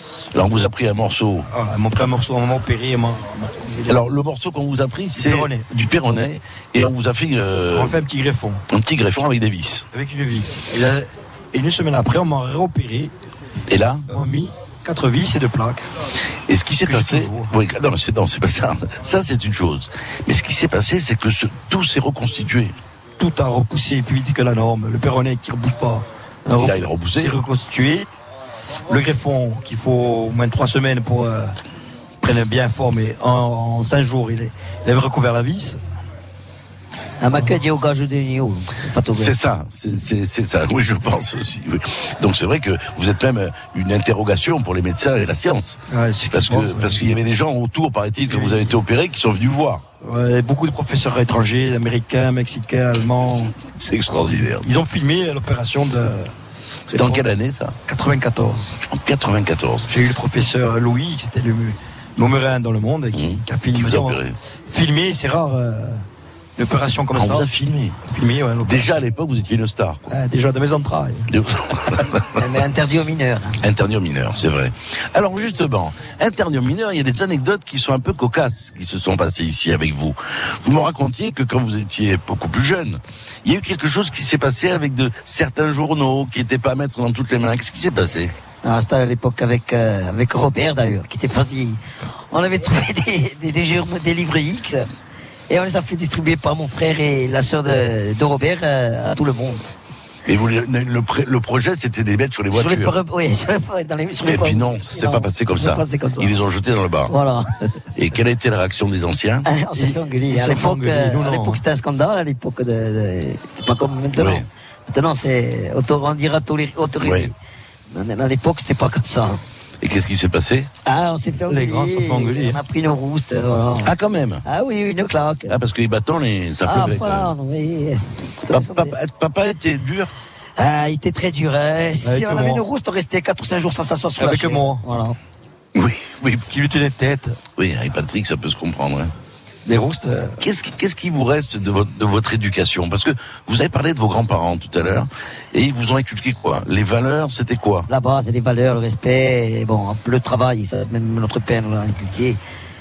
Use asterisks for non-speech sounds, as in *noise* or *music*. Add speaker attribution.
Speaker 1: Alors, on vous a pris un morceau.
Speaker 2: Voilà, ils m'ont pris un morceau, on m'a opéré.
Speaker 1: Alors, le morceau qu'on vous a pris, c'est du péroné, et on vous a fait, euh,
Speaker 2: On fait un petit greffon.
Speaker 1: un petit greffon avec des vis.
Speaker 2: Avec une vis. Et, là- et une semaine après, on m'a réopéré.
Speaker 1: Et là
Speaker 2: On m'a mis quatre vis et deux plaques.
Speaker 1: Et ce qui s'est passé, oui, non, c'est non, c'est pas ça. Ça, c'est une chose. Mais ce qui s'est passé, c'est que ce- tout s'est reconstitué.
Speaker 2: Tout a repoussé plus vite que la norme. Le péroné qui ne repousse pas.
Speaker 1: Il a- il a repoussé.
Speaker 2: C'est reconstitué. Le greffon, qu'il faut au moins trois semaines pour euh, prendre bien forme. Et en, en cinq jours, il, est, il avait recouvert la vis.
Speaker 1: C'est ça, c'est ça. Oui, je pense aussi. oui. Donc c'est vrai que vous êtes même euh, une interrogation pour les médecins et la science. parce que parce qu'il y avait des gens autour, paraît-il, que vous avez été opéré, qui sont venus voir.
Speaker 2: Ouais, beaucoup de professeurs étrangers, américains, mexicains, allemands.
Speaker 1: C'est extraordinaire.
Speaker 2: Ils ont filmé l'opération de.
Speaker 1: C'était en quelle année ça?
Speaker 2: 94.
Speaker 1: En 94.
Speaker 2: J'ai eu le professeur Louis, qui était le numéro un dans le monde, et qui, qui a filmé.
Speaker 1: Mmh.
Speaker 2: Filmé, c'est rare. euh, une opération comme
Speaker 1: Ah, on
Speaker 2: ça.
Speaker 1: vous a filmé.
Speaker 2: Filmé, ouais.
Speaker 1: Déjà à l'époque, vous étiez une star. quoi.
Speaker 2: Ah, déjà de mes *laughs* entrailles.
Speaker 3: Mais interdit aux mineurs.
Speaker 1: Interdit aux mineurs, c'est vrai. Alors justement, interdit aux mineurs, il y a des anecdotes qui sont un peu cocasses qui se sont passées ici avec vous. Vous me racontiez que quand vous étiez beaucoup plus jeune, il y a eu quelque chose qui s'est passé avec de certains journaux qui n'étaient pas à mettre dans toutes les mains. Qu'est-ce qui s'est passé?
Speaker 3: Ah, C'était à l'époque avec, euh, avec Robert d'ailleurs, qui était parti. On avait trouvé des, des, des, journaux- des livres X et on les a fait distribuer par mon frère et la sœur de, de Robert euh, à tout le monde.
Speaker 1: Et vous, le, projet, c'était des mettre sur les
Speaker 3: Sur les
Speaker 1: voitures.
Speaker 3: oui, sur les, dans les, sur les
Speaker 1: Et puis non, ça s'est pas passé comme
Speaker 3: ça s'est
Speaker 1: ça.
Speaker 3: pas passé comme ça.
Speaker 1: Ils les ont jetés dans le bar.
Speaker 3: Voilà.
Speaker 1: Et quelle a été la réaction des anciens
Speaker 3: On s'est fait engueuler. À l'époque, euh, l'époque, c'était un scandale. À l'époque, de, de- c'était pas comme maintenant.
Speaker 1: Oui.
Speaker 3: Maintenant, c'est on dira autorisé. À l'époque, c'était pas comme ça.
Speaker 1: Et qu'est-ce qui s'est passé
Speaker 3: Ah, on s'est fait engueuler.
Speaker 2: Les grands se sont engueulés.
Speaker 3: On a pris nos roustes. Voilà.
Speaker 1: Ah quand même
Speaker 3: Ah oui, oui, une claque.
Speaker 1: Ah parce que les bâtons, les, ça
Speaker 3: Ah,
Speaker 1: pleuvait.
Speaker 3: voilà.
Speaker 1: Pa- Papa, papa était dur
Speaker 3: Ah, il était très dur. hein. Si
Speaker 2: Avec
Speaker 3: on avait
Speaker 2: moi.
Speaker 3: une rouste, on restait 4 ou 5 jours sans s'asseoir sur
Speaker 2: Avec
Speaker 3: la chaise.
Speaker 2: moi.
Speaker 3: Voilà.
Speaker 1: Oui, oui.
Speaker 2: Qui lui tenait tête.
Speaker 1: Oui, avec Patrick, ça peut se comprendre. hein.
Speaker 2: Les roustes. euh,
Speaker 1: Qu'est-ce qui, qu'est-ce qui vous reste de votre, de votre éducation? Parce que vous avez parlé de vos grands-parents tout à l'heure, et ils vous ont inculqué quoi? Les valeurs, c'était quoi?
Speaker 3: La base, les valeurs, le respect, et bon, le travail, ça, même notre père nous l'a inculqué.